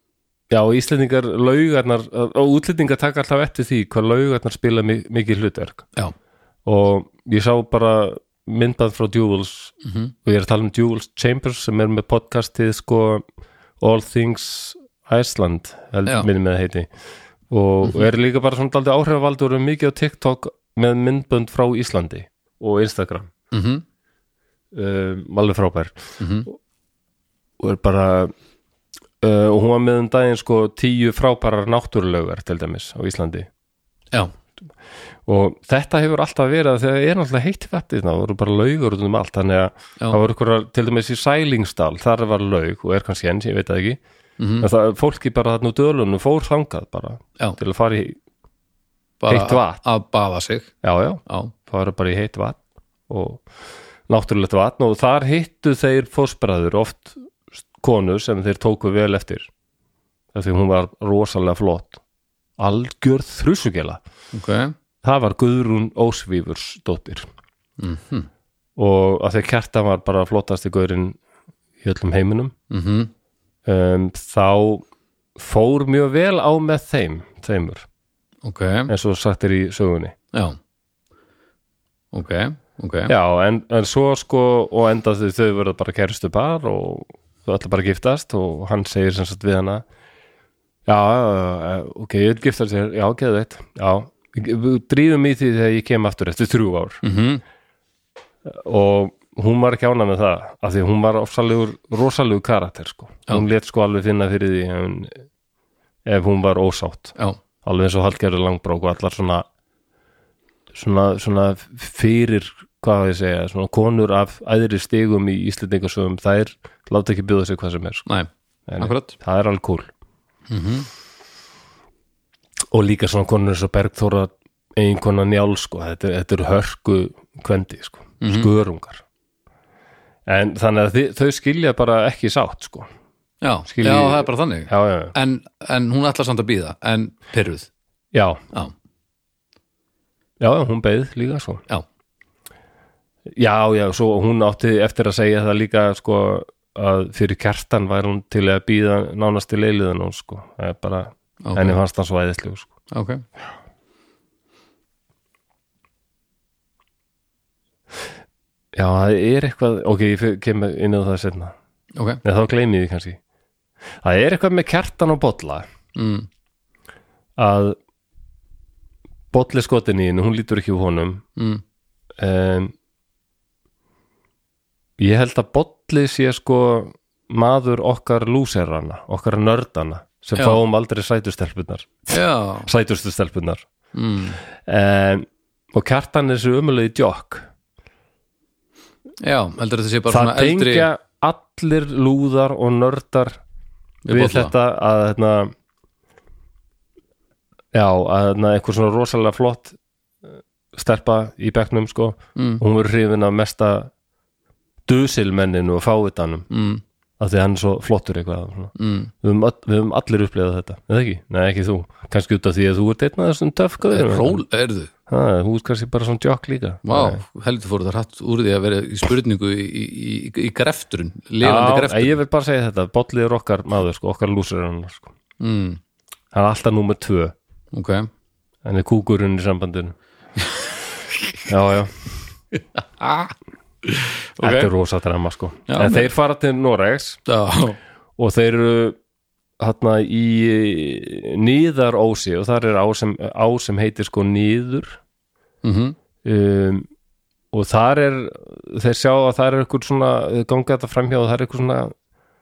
Já, Íslendingar laugarnar og útlendingar taka alltaf eftir því hvað laugarnar spila mi- mikið hlutverk já, og ég sá bara myndbað frá Jules og ég er að tala um Jules Chambers sem er með podcastið sko All Things Iceland Já. minni með það heiti og er líka bara svona daldið áhrifavaldur og er mikið á TikTok með myndbönd frá Íslandi og Instagram mm um, alveg frábær og er bara uh, og hún var með um daginn sko tíu frábærar náttúrulögar til dæmis á Íslandi já, og þetta hefur alltaf verið að þegar er náttúrulega heitt fættið það voru bara laugur út um allt þannig að Já. það voru ykkur til dæmis í Sælingsdal þar var laug og er kannski enn, ég veit það ekki en það fólki bara þarna úr dölunum fór þangað bara Já. til að fara í Heitt vatn. að baða sig já, já, já, fara bara í heitt vatn og náttúrulegt vatn og þar hittu þeir fósbræður oft konu sem þeir tóku vel eftir af því hún var rosalega flott algjörð þrjusugela ok það var Guðrún Ósvífurs dóttir og að því að kjartan var bara flottasti gaurinn í öllum heiminum mm um, þá fór mjög vel á með þeim þeimur, ok, eins og sagt er í sögunni já ok, ok já, en, en svo sko og enda þau, þau verða bara kæristu par og þau ætla bara að giftast og hann segir sem sagt við hana já, eh, ok, ég vil giftast þér já, geðu þeitt, já Við drífum í því þegar ég kem aftur eftir þrjú ár Mhm. og hún var ekki ánað með það af því að hún var ofsalegur, rosalegur karakter sko. hún let sko alveg finna fyrir því ef hún, ef hún var ósátt já, alveg eins og Hallgerður Langbrók og allar svona svona, svona fyrir hvað á ég að segja, svona konur af æðri stigum í Íslendingasöfum þær láta ekki bjóða sig hvað sem er sko. næ, Nei, nei. akkurat það er alveg cool og líka svona konur eins og Bergþóra eiginkona njál sko, þetta, er- þetta eru hörku kvendi sko, skörungar en þannig að þi, þau skilja bara ekki sátt sko já, Skilji- já, það er bara þannig já, já, já, en, en hún ætlar samt að býða en pyrruð, já, já, já, já, hún beið líka sko já Já, já, svo hún átti eftir að segja það líka sko að fyrir kertan var hún til að býða nánast til eiliðan hún sko það er bara, Ok. henni fannst hann svo æðislega sko. ok, Já, það er eitthvað, ok, ég fer- kem inn á það setna, ok nei þá gleymi ég því kannski Það er eitthvað með kertan og bolla mm. að bolli skotin í henni, hún lítur ekki úr honum Mm. um, Ég held að bolli sé sko maður okkar lúserana, okkar nördana sem Já. fáum aldrei sætustelpunar já, sætustu stelpunar mm. um, og kjartan er svo umulegi djokk já heldur þetta sé bara það svona eldri tengja allir lúðar og nördar Við við bolla. þetta að hérna, já, að hérna, einhver svona rosalega flott eh, stelpa í bekknum sko Mm. og hún verður hrifin af mesta dusilmenninu og fávitanum mm. af því að hann er svo flottur eitthvað svona. Mm. við höfum, all, við höfum allir upplegað þetta eða ekki? Nei, ekki þú, kannski út af því að þú ert einn af þessum töfkaður ról, erðu þú ert kannski bara svona djokk líka Vá, heldur fóru það rætt úr því að vera í spurningu í, í, í, í grefturinn, lifandi Já, grefturinn ég vil bara segja þetta, Bolli er okkar maður sko, okkar lúsir hann sko. mm, hann er alltaf númer tvö, Ok, hann er kúkurinn í sambandinu Já, já, þetta er rosa drama sko Já, en men- þeir fara til Noregs já, og þeir eru hérna í nýðarósi og þar er á sem, á sem heitir sko nýður mm um, og þar er þeir sjá að það er einhver svona þau ganga þetta framhjá og það er einhver svona